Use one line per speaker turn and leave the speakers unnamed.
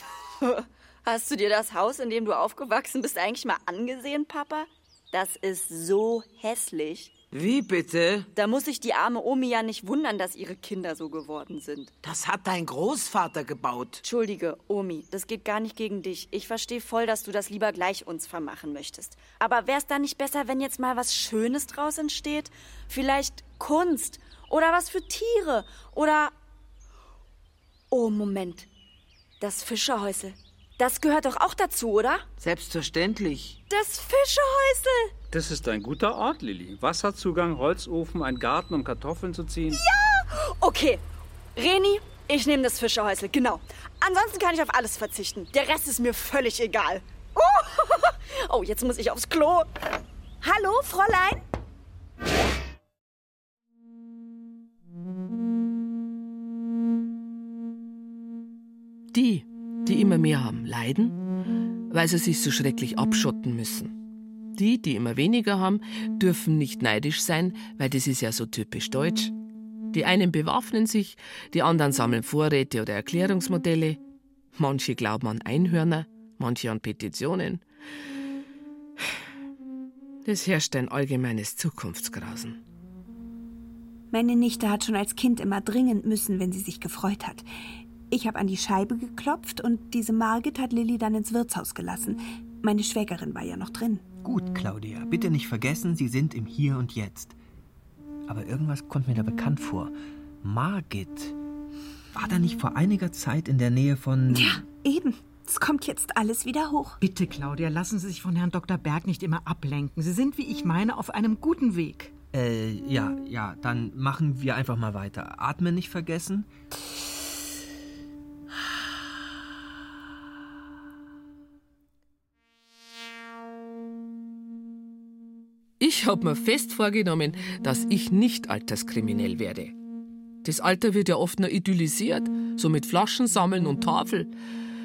Hast du dir das Haus, in dem du aufgewachsen bist, eigentlich mal angesehen, Papa? Das ist so hässlich.
Wie bitte?
Da muss sich die arme Omi ja nicht wundern, dass ihre Kinder so geworden sind.
Das hat dein Großvater gebaut.
Entschuldige, Omi, das geht gar nicht gegen dich. Ich verstehe voll, dass du das lieber gleich uns vermachen möchtest. Aber wär's dann nicht besser, wenn jetzt mal was Schönes draus entsteht? Vielleicht Kunst oder was für Tiere oder... Oh, Moment. Das Fischerhäusel. Das gehört doch auch dazu, oder?
Selbstverständlich.
Das Fischerhäusel!
Das ist ein guter Ort, Lilly. Wasserzugang, Holzofen, ein Garten, um Kartoffeln zu ziehen.
Ja! Okay. Reni, ich nehme das Fischerhäusel, genau. Ansonsten kann ich auf alles verzichten. Der Rest ist mir völlig egal. Uh, oh, jetzt muss ich aufs Klo. Hallo, Fräulein?
Die, die immer mehr haben, leiden, weil sie sich so schrecklich abschotten müssen. Die, die immer weniger haben, dürfen nicht neidisch sein, weil das ist ja so typisch deutsch. Die einen bewaffnen sich, die anderen sammeln Vorräte oder Erklärungsmodelle. Manche glauben an Einhörner, manche an Petitionen. Es herrscht ein allgemeines Zukunftsgrasen.
Meine Nichte hat schon als Kind immer dringend müssen, wenn sie sich gefreut hat. Ich habe an die Scheibe geklopft und diese Margit hat Lilly dann ins Wirtshaus gelassen. Meine Schwägerin war ja noch drin.
Gut, Claudia, bitte nicht vergessen, Sie sind im Hier und Jetzt. Aber irgendwas kommt mir da bekannt vor. Margit. War da nicht vor einiger Zeit in der Nähe von.
Ja, eben. Es kommt jetzt alles wieder hoch.
Bitte, Claudia, lassen Sie sich von Herrn Dr. Berg nicht immer ablenken. Sie sind, wie ich meine, auf einem guten Weg.
Äh, ja, ja, dann machen wir einfach mal weiter. Atmen nicht vergessen.
Ich habe mir fest vorgenommen, dass ich nicht alterskriminell werde. Das Alter wird ja oft nur idyllisiert, so mit Flaschen sammeln und Tafel.